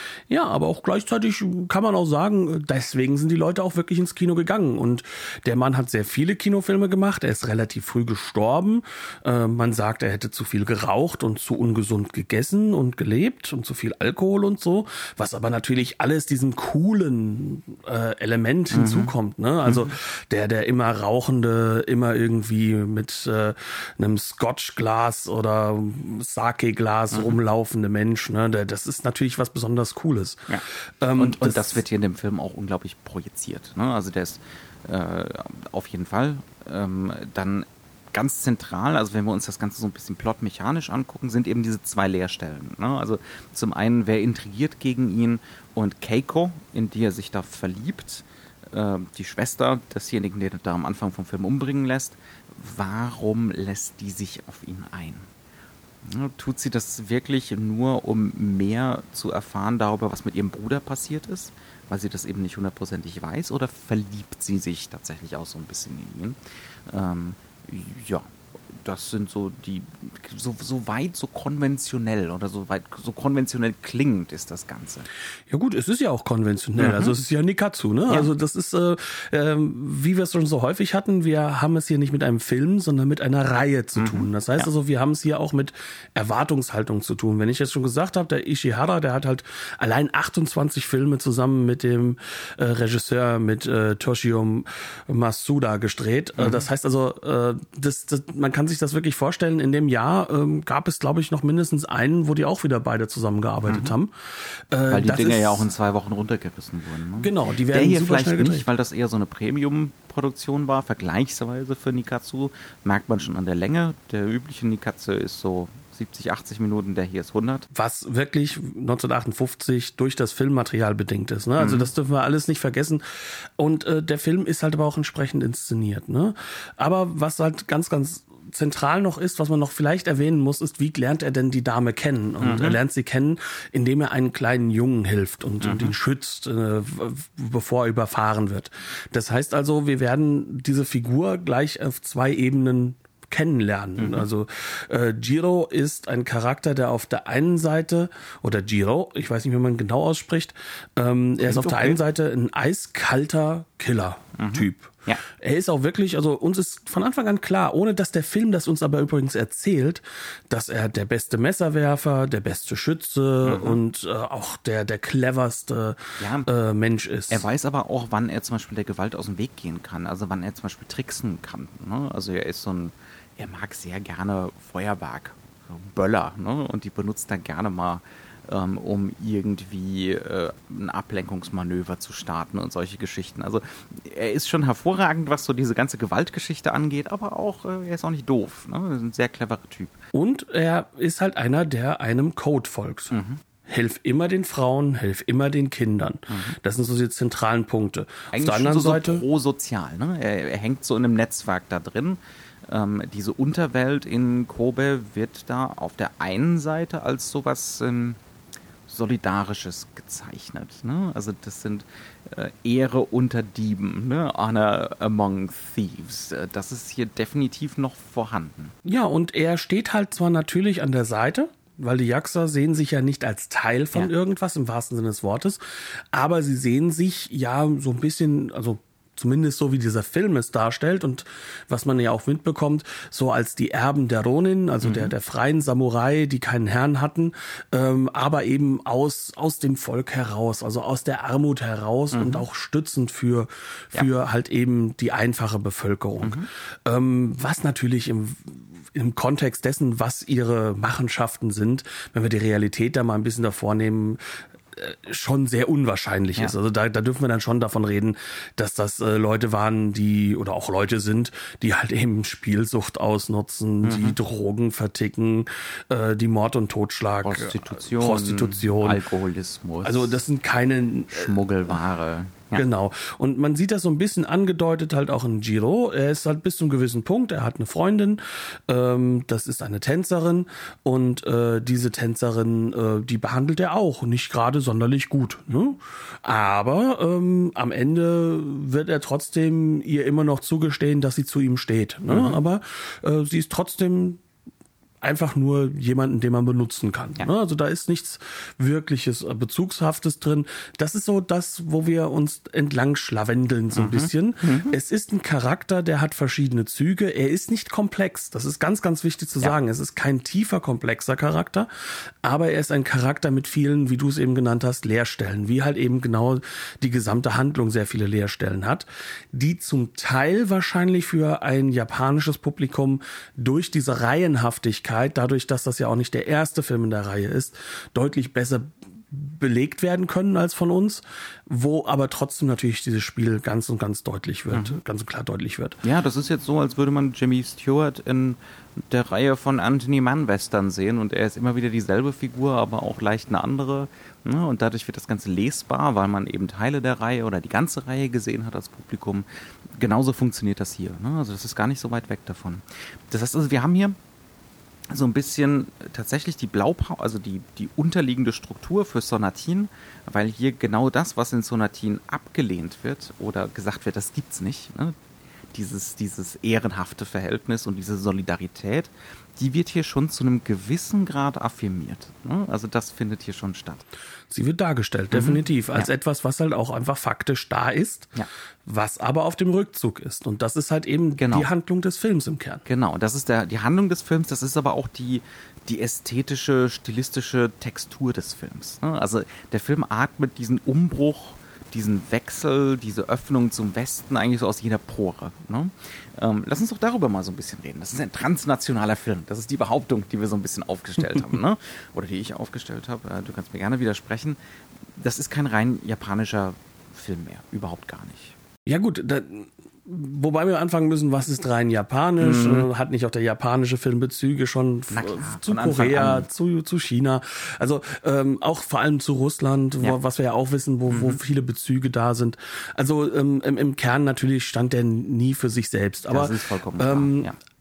Ja, aber auch gleichzeitig kann man auch sagen, deswegen sind die Leute auch wirklich ins Kino gegangen. Und der Mann hat sehr viele Kinofilme gemacht. Er ist relativ früh gestorben. Äh, man sagt, er hätte zu viel geraucht und zu ungesund gegessen und gelebt und zu viel Alkohol und so. Was aber natürlich alles diesem coolen äh, Element hinzukommt. Ne? Also der, der immer rauchende, immer irgendwie mit äh, einem Scotch-Glas oder Sake-Glas rumlaufende Mensch. Ne? Der, das ist natürlich was besonders Cooles. Ja. Ähm, und, und das, wird hier in dem Film auch unglaublich projiziert. Ne? Also der ist äh, auf jeden Fall ähm, dann ganz zentral, also wenn wir uns das Ganze so ein bisschen plotmechanisch angucken, sind eben diese zwei Leerstellen. Ne? Also zum einen, wer intrigiert gegen ihn und Keiko, in die er sich da verliebt, äh, die Schwester desjenigen, den er da am Anfang vom Film umbringen lässt, warum lässt die sich auf ihn ein? Ja, Tut sie das wirklich nur, um mehr zu erfahren darüber, was mit ihrem Bruder passiert ist, weil sie das eben nicht hundertprozentig weiß, oder verliebt sie sich tatsächlich auch so ein bisschen in ihn? Ähm, ja, das sind so die, so, so weit, so konventionell oder so weit, so konventionell klingend ist das Ganze. Ja gut, es ist ja auch konventionell. Also es ist ja Nikatsu, ne? Ja. Also das ist, äh, ähm, wie wir es schon so häufig hatten, wir haben es hier nicht mit einem Film, sondern mit einer Reihe zu tun. Das heißt Ja. also, wir haben es hier auch mit Erwartungshaltung zu tun. Wenn ich jetzt schon gesagt habe, der Ishihara, der hat halt allein 28 Filme zusammen mit dem äh, Regisseur, mit äh, Toshio Masuda gedreht. Äh, das heißt also, äh, das, das, man kann sich das wirklich vorstellen, in dem Jahr ähm, gab es, glaube ich, noch mindestens einen, wo die auch wieder beide zusammengearbeitet haben. Äh, Weil die Dinger ja auch in zwei Wochen runtergerissen wurden. Ne? Genau, die Der werden hier super vielleicht nicht, weil das eher so eine Premium-Produktion war, vergleichsweise für Nikatsu. Merkt man schon an der Länge. Der übliche Nikatsu ist so 70, 80 Minuten, der hier ist 100. was wirklich 1958 durch das Filmmaterial bedingt ist. Ne? Also das dürfen wir alles nicht vergessen. Und äh, der Film ist halt aber auch entsprechend inszeniert. Ne? Aber was halt ganz, ganz zentral noch ist, was man noch vielleicht erwähnen muss, ist, wie lernt er denn die Dame kennen? Und er lernt sie kennen, indem er einen kleinen Jungen hilft und, und ihn schützt, äh, bevor er überfahren wird. Das heißt also, wir werden diese Figur gleich auf zwei Ebenen kennenlernen. Also äh, Jiro ist ein Charakter, der auf der einen Seite, oder Jiro, ich weiß nicht, wie man genau ausspricht, ähm, er ist auf der okay. einen Seite ein eiskalter Killer-Typ. Ja. Er ist auch wirklich, also uns ist von Anfang an klar, ohne dass der Film das uns aber übrigens erzählt, dass er der beste Messerwerfer, der beste Schütze und äh, auch der, der cleverste Ja. äh, Mensch ist. Er weiß aber auch, wann er zum Beispiel der Gewalt aus dem Weg gehen kann. Also wann er zum Beispiel tricksen kann. Ne? Also er ist so ein, er mag sehr gerne Feuerwerk, Böller. Ne? Und die benutzt er gerne mal, ähm, um irgendwie äh, ein Ablenkungsmanöver zu starten und solche Geschichten. Also er ist schon hervorragend, was so diese ganze Gewaltgeschichte angeht, aber auch, äh, er ist auch nicht doof. Ne? Er ist ein sehr cleverer Typ. Und er ist halt einer, der einem Code folgt. Mhm. Hilf immer den Frauen, hilf immer den Kindern. Das sind so die zentralen Punkte. Auf Mhm. Eigentlich der anderen so, Seite. so pro-sozial. Ne? Er, er hängt so in einem Netzwerk da drin. Ähm, diese Unterwelt in Kobe wird da auf der einen Seite als sowas ähm, Solidarisches gezeichnet. Ne? Also das sind äh, Ehre unter Dieben, ne? Honor among Thieves. Äh, Das ist hier definitiv noch vorhanden. Ja, und er steht halt zwar natürlich an der Seite, weil die Jaxa sehen sich ja nicht als Teil von Ja. irgendwas im wahrsten Sinne des Wortes, aber sie sehen sich ja so ein bisschen, also zumindest so wie dieser Film es darstellt und was man ja auch mitbekommt, so als die Erben der Ronin, also der, der freien Samurai, die keinen Herrn hatten, ähm, aber eben aus, aus dem Volk heraus, also aus der Armut heraus und auch stützend für, für halt eben die einfache Bevölkerung. Ähm, was natürlich im im Kontext dessen, was ihre Machenschaften sind, wenn wir die Realität da mal ein bisschen davor nehmen, schon sehr unwahrscheinlich Ja. ist. Also da, da dürfen wir dann schon davon reden, dass das äh, Leute waren, die oder auch Leute sind, die halt eben Spielsucht ausnutzen, Mhm. die Drogen verticken, äh, die Mord und Totschlag, äh, Prostitution, Prostitution. Alkoholismus, Also das sind keine Schmuggelware. Ja. Genau. Und man sieht das so ein bisschen angedeutet halt auch in Giro. Er ist halt bis zum gewissen Punkt. Er hat eine Freundin. Ähm, das ist eine Tänzerin. Und äh, diese Tänzerin, äh, die behandelt er auch nicht gerade sonderlich gut. Ne? Aber ähm, am Ende wird er trotzdem ihr immer noch zugestehen, dass sie zu ihm steht. Ne? Mhm. Aber äh, sie ist trotzdem einfach nur jemanden, den man benutzen kann. Ja. Ne? Also da ist nichts wirkliches äh, Bezugshaftes drin. Das ist so das, wo wir uns entlang schlawendeln so ein bisschen. Es ist ein Charakter, der hat verschiedene Züge. Er ist nicht komplex. Das ist ganz, ganz wichtig zu sagen. Es ist kein tiefer, komplexer Charakter, aber er ist ein Charakter mit vielen, wie du es eben genannt hast, Leerstellen, wie halt eben genau die gesamte Handlung sehr viele Leerstellen hat, die zum Teil wahrscheinlich für ein japanisches Publikum durch diese Reihenhaftigkeit, dadurch, dass das ja auch nicht der erste Film in der Reihe ist, deutlich besser belegt werden können als von uns, wo aber trotzdem natürlich dieses Spiel ganz und ganz deutlich wird, ganz und klar deutlich wird. Ja, das ist jetzt so, als würde man Jimmy Stewart in der Reihe von Anthony Mann Western sehen und er ist immer wieder dieselbe Figur, aber auch leicht eine andere. Ne? Und dadurch wird das Ganze lesbar, weil man eben Teile der Reihe oder die ganze Reihe gesehen hat als Publikum. Genauso funktioniert das hier. Ne? Also das ist gar nicht so weit weg davon. Das heißt also, wir haben hier so ein bisschen tatsächlich die Blaupause, also die, die unterliegende Struktur für Sonatin, weil hier genau das, was in Sonatin abgelehnt wird oder gesagt wird, das gibt's nicht, ne? dieses, dieses ehrenhafte Verhältnis und diese Solidarität, die wird hier schon zu einem gewissen Grad affirmiert. Ne? Also das findet hier schon statt. Sie wird dargestellt, definitiv, als Ja. etwas, was halt auch einfach faktisch da ist, Ja. was aber auf dem Rückzug ist. Und das ist halt eben Genau. die Handlung des Films im Kern. Genau, das ist der, die Handlung des Films, das ist aber auch die, die ästhetische, stilistische Textur des Films. ne? Also der Film atmet diesen Umbruch, diesen Wechsel, diese Öffnung zum Westen eigentlich so aus jeder Pore. Ne? Ähm, lass uns doch darüber mal so ein bisschen reden. Das ist ein transnationaler Film. Das ist die Behauptung, die wir so ein bisschen aufgestellt haben. Ne? Oder die ich aufgestellt habe. Äh, Du kannst mir gerne widersprechen. Das ist kein rein japanischer Film mehr. Überhaupt gar nicht. Ja gut, da, wobei wir anfangen müssen, was ist rein japanisch? Äh, Hat nicht auch der japanische Film Bezüge schon Mhm. Klar, zu Korea, zu, zu China? Also ähm, auch vor allem zu Russland, Ja. Mhm. wo, was wir ja auch wissen, wo, wo viele Bezüge da sind. Also ähm, im, im Kern natürlich stand der nie für sich selbst. Aber Das ist vollkommen klar, ähm, ja.